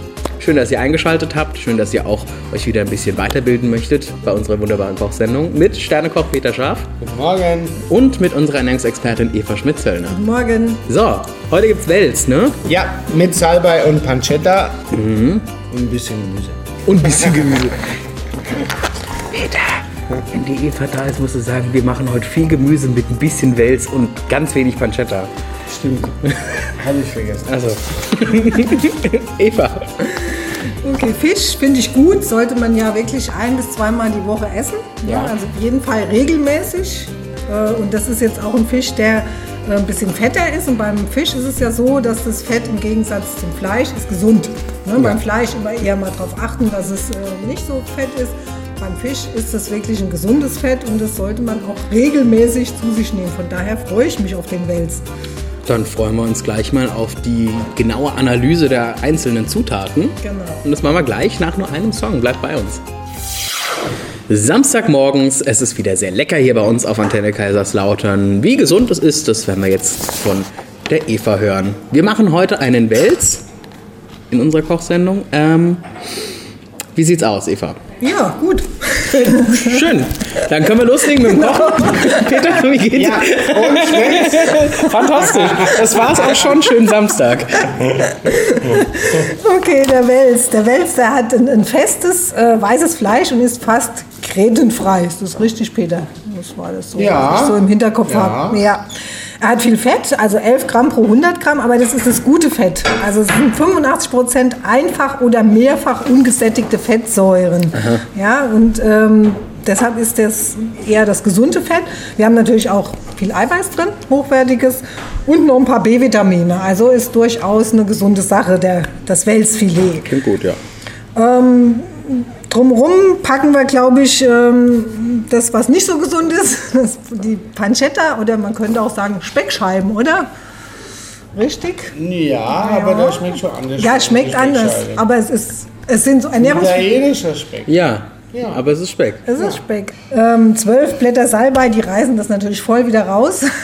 Schön, dass ihr eingeschaltet habt. Schön, dass ihr auch euch wieder ein bisschen weiterbilden möchtet bei unserer wunderbaren Kochsendung mit Sternekoch Peter Scharf Guten Morgen. und mit unserer Ernährungsexpertin Eva Schmitzöllner. Morgen. So, heute gibt's Wels, ne? Ja, mit Salbei und Pancetta. Und ein bisschen Gemüse. Und ein bisschen Gemüse. Peter, wenn die Eva da ist, musst du sagen, wir machen heute viel Gemüse mit ein bisschen Wels und ganz wenig Pancetta. Stimmt. Habe ich vergessen. Also, Eva, Okay, Fisch finde ich gut. Sollte man ja wirklich ein bis zweimal die Woche essen. Ja. Also auf jeden Fall regelmäßig. Äh, Und das ist jetzt auch ein Fisch, der äh, ein bisschen fetter ist. Und beim Fisch ist es ja so, dass das Fett im Gegensatz zum Fleisch ist gesund. Ne? Beim Fleisch immer eher mal darauf achten, dass es äh, nicht so fett ist. Beim Fisch ist das wirklich ein gesundes Fett und das sollte man auch regelmäßig zu sich nehmen. Von daher freue ich mich auf den Wels. dann freuen wir uns gleich mal auf die genaue Analyse der einzelnen Zutaten. Genau. Und das machen wir gleich nach nur einem Song. Bleibt bei uns. Samstagmorgens, es ist wieder sehr lecker hier bei uns auf Antenne Kaiserslautern. Wie gesund es ist, das werden wir jetzt von der Eva hören. Wir machen heute einen Wels in unserer Kochsendung. Ähm, wie sieht's aus, Eva? Ja, gut. Schön. Dann können wir loslegen mit dem Kochen. Peter, wie geht's? Ja, und schmeckt's? Fantastisch. Das war's auch schon. Schönen Samstag. Okay, der Wels. Der Wels, der hat ein, ein festes, äh, weißes Fleisch und ist fast kretenfrei. Ist das richtig, Peter? Das war das so, Ja. was ich so im Hinterkopf Ja. habe. Ja. Er hat viel Fett, also 11 Gramm pro 100 Gramm, aber das ist das gute Fett. Also es sind 85 Prozent einfach oder mehrfach ungesättigte Fettsäuren. Ja, und ähm, deshalb ist das eher das gesunde Fett. Wir haben natürlich auch viel Eiweiß drin, hochwertiges, und noch ein paar B-Vitamine. Also ist durchaus eine gesunde Sache, der, das Welsfilet. Klingt gut, ja. Drumherum packen wir, glaube ich, ähm, das, was nicht so gesund ist, das, die Pancetta oder man könnte auch sagen Speckscheiben, oder? Richtig? Ja, aber das schmeckt schon anders. Also Ja, es schmeckt Die anders, Ah, Speckscheibe. aber es, ist, es sind so Ernährungs... Italienischer Speck. Ja, aber es ist Speck. Es ist Speck. Ähm, zwölf Blätter Salbei, die reißen das natürlich voll wieder raus.